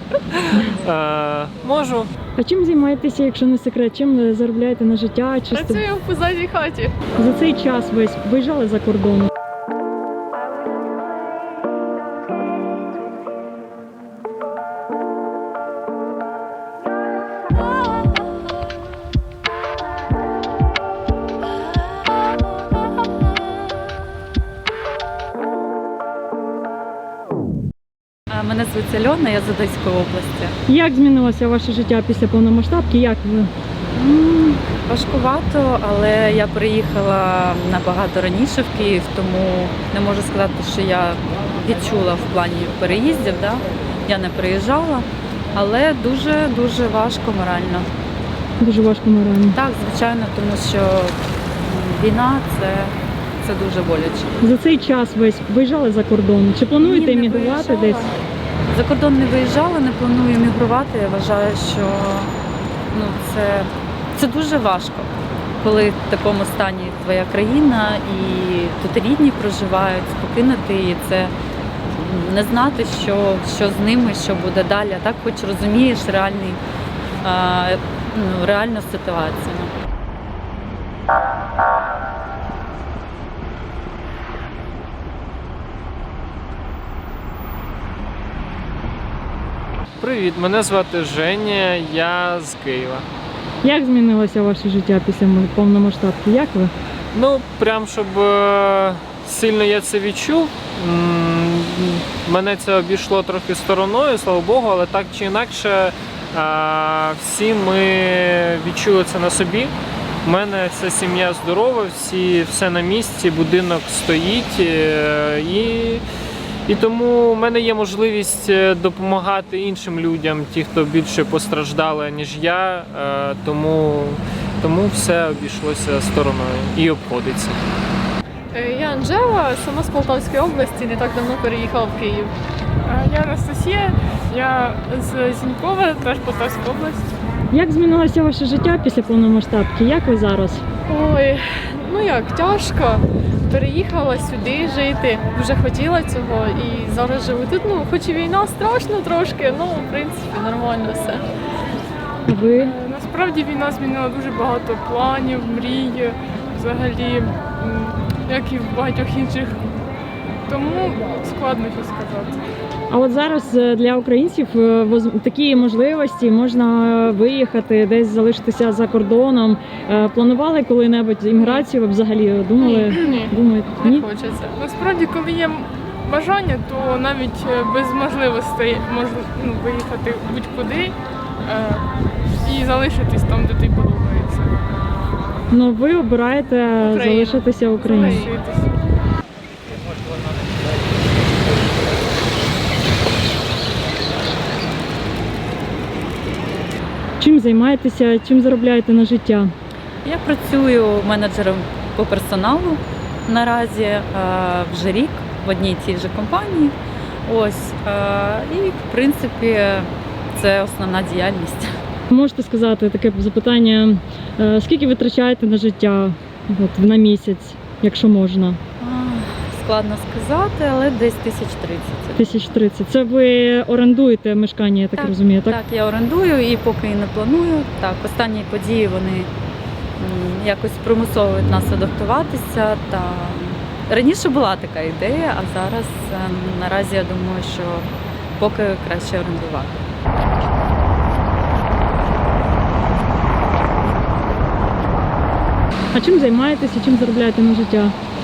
Е, можу. А чим займаєтеся, якщо не секрет? Чим заробляєте на життя? Чи Працюю в позадній хаті. за цей час весь виїжджали за кордон? Мене звуть Альона, я з Одеської області. Як змінилося ваше життя після повномасштабки? Як ви? Важкувато, але я приїхала набагато раніше в Київ, тому не можу сказати, що я відчула в плані переїздів. Да? Я не приїжджала, але дуже дуже важко морально. Дуже важко морально. Так, звичайно, тому що війна це, це дуже боляче. За цей час ви виїжджали за кордон? Чи плануєте емігрувати десь? За кордон не виїжджала, не планую емігрувати. Я вважаю, що ну, це, це дуже важко, коли в такому стані твоя країна і тут рідні проживають, покинути її це не знати, що, що з ними, що буде далі. Так хоч розумієш реальний, а, ну, реальну ситуацію. Привіт, мене звати Женя, я з Києва. Як змінилося ваше життя після повномасштабки? Як ви? Ну, прям щоб е, сильно я це відчув. Мене це обійшло трохи стороною, слава Богу, але так чи інакше е, всі ми відчули це на собі. У мене вся сім'я здорова, всі, все на місці, будинок стоїть. е, І, і тому в мене є можливість е, допомагати іншим людям, ті, хто більше постраждали, ніж я. е, Тому, тому все обійшлося стороною і обходиться. Е, Я Анжела, сама з Полтавської області, не так давно переїхала в Київ. Я Анастасія, я з Зінькова, теж Полтавська область. Як змінилося ваше життя після повномасштабки? Як ви зараз? Ой, ну як, тяжко. Переїхала сюди жити, дуже хотіла цього і зараз живу тут. Ну, хоч і війна страшно трошки, ну в принципі нормально все. Ви? Е, Насправді війна змінила дуже багато планів, мрій, взагалі, як і в багатьох інших. Тому складно що сказати. А от зараз е, для українців е, такі можливості можна виїхати, десь залишитися за кордоном. Е, Планували коли-небудь імміграцію? Ви взагалі думали? Ні, Думаєте? Не Ні? хочеться. насправді, коли є бажання, то навіть без можливостей можна ну, виїхати будь-куди і залишитись там, де тобі подобається. Ну ви обираєте Україну. залишитися в Україні. Залишитись. Чим займаєтеся? Чим заробляєте на життя? Я працюю менеджером по персоналу наразі е, вже рік в одній і тій же компанії. Ось е, і в принципі це основна діяльність. Можете сказати таке запитання: е, скільки витрачаєте на життя от, на місяць, якщо можна? Складно сказати, але десь тисяч тридцять. Тисяч тридцять. Це ви орендуєте мешкання, я так, Так, розумію, так? Так, я орендую і поки не планую. Так, останні події вони м, якось примусовують нас адаптуватися. Та раніше була така ідея, а зараз е, наразі я думаю, що поки краще орендувати. А чим займаєтеся, чим заробляєте на життя?